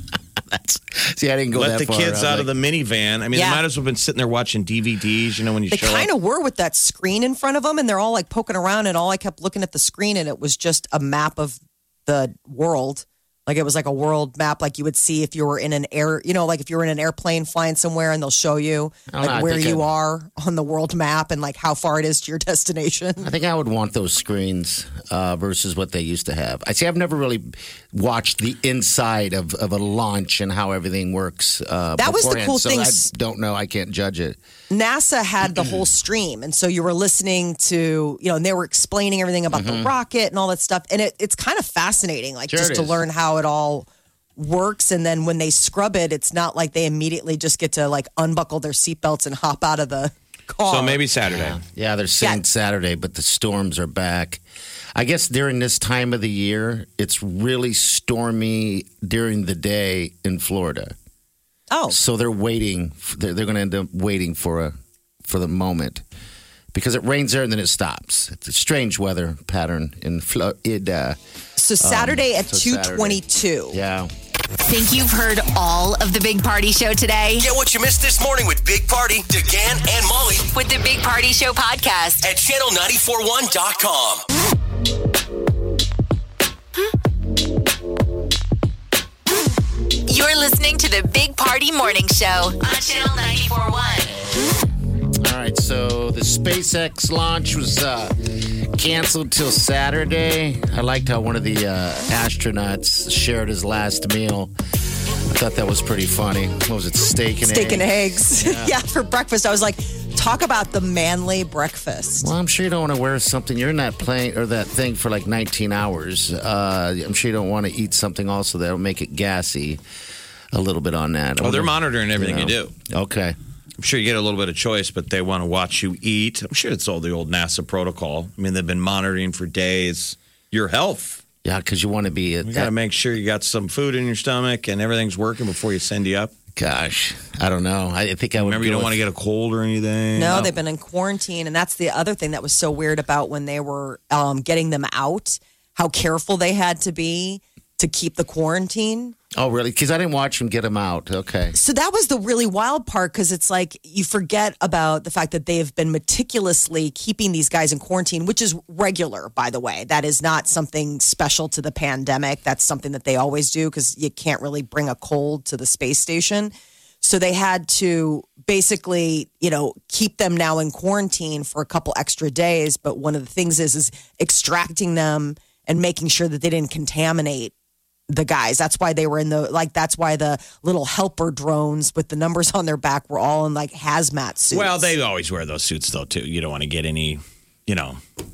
See, I didn't go let that the far. kids I was out of the like, minivan. I mean, Yeah. they might as well have been sitting there watching DVDs, you know, when you They show kind up. of were with that screen in front of them, and they're all like poking around, and all I kept looking at the screen, and it was just a map of the world. Like it was like a world map, like you would see if you were in an air, you know, like if you were in an airplane flying somewhere, and they'll show you I don't know, like I where think you I- are on the world map and like how far it is to your destination. I think I would want those screens uh, versus what they used to have. I see. I've never really watched the inside of, of a launch and how everything works. Uh, That was the beforehand, cool so thing. I don't know. I can't judge it. NASA had the whole stream, and so you were listening to, you know, and they were explaining everything about the rocket and all that stuff, and it, it's kind of fascinating, like Sure just it to is. learn how it all works. And then when they scrub it, it's not like they immediately just get to like unbuckle their seatbelts and hop out of the car. so maybe Saturday. Yeah, they're saying Saturday, but the storms are back. I guess during this time of the year, it's really stormy during the day in Florida. oh, So they're waiting. They're, they're going to end up waiting for a for the moment because it rains there and then it stops. It's a strange weather pattern in Florida. so Saturday at Um, so two Saturday. twenty-two. Yeah. Think you've heard all of the Big Party Show today? Get what you missed this morning with Big Party, DeGan, and Molly With the Big Party Show podcast. at channel941.com. You're listening to the Big Party Morning Show on Channel 941. All right. So the SpaceX launch was uh, canceled till Saturday. I liked how one of the uh, astronauts shared his last meal. I thought that was pretty funny. What was it? Steak and Steak and eggs? eggs. Yeah. for breakfast. I was like, talk about the manly breakfast. Well, I'm sure you don't want to wear something. You're in that plane or that thing for like 19 hours. Uh, I'm sure you don't want to eat something also that'll make it gassy a little bit on that. Well, Oh, they're monitoring everything you, do. Okay. I'm sure you get a little bit of choice, but they want to watch you eat. I'm sure it's all the old NASA protocol. I mean, they've been monitoring for days your health. Yeah, because you want to be at, You got to make sure you got some food in your stomach and everything's working before you send you up. Gosh, I don't know. I I think I would. Remember, you don't want to get a cold or anything. No, they've been in quarantine, and that's the other thing that was so weird about when they were um, getting them out. How careful they had to be to keep the quarantine. Oh, really? Because I didn't watch him get him out. Okay. So that was the really wild part because it's like you forget about the fact that they have been meticulously keeping these guys in quarantine, which is regular, by the way. That is not something special to the pandemic. That's something that they always do because you can't really bring a cold to the space station. So they had to basically, you know, keep them now in quarantine for a couple extra days. But one of the things is is extracting them and making sure that they didn't contaminate the guys. That's why they were in the like. That's why the little helper drones with the numbers on their back were all in like hazmat suits. Oh, Well, they always wear those suits though too. You don't want to get any, you know,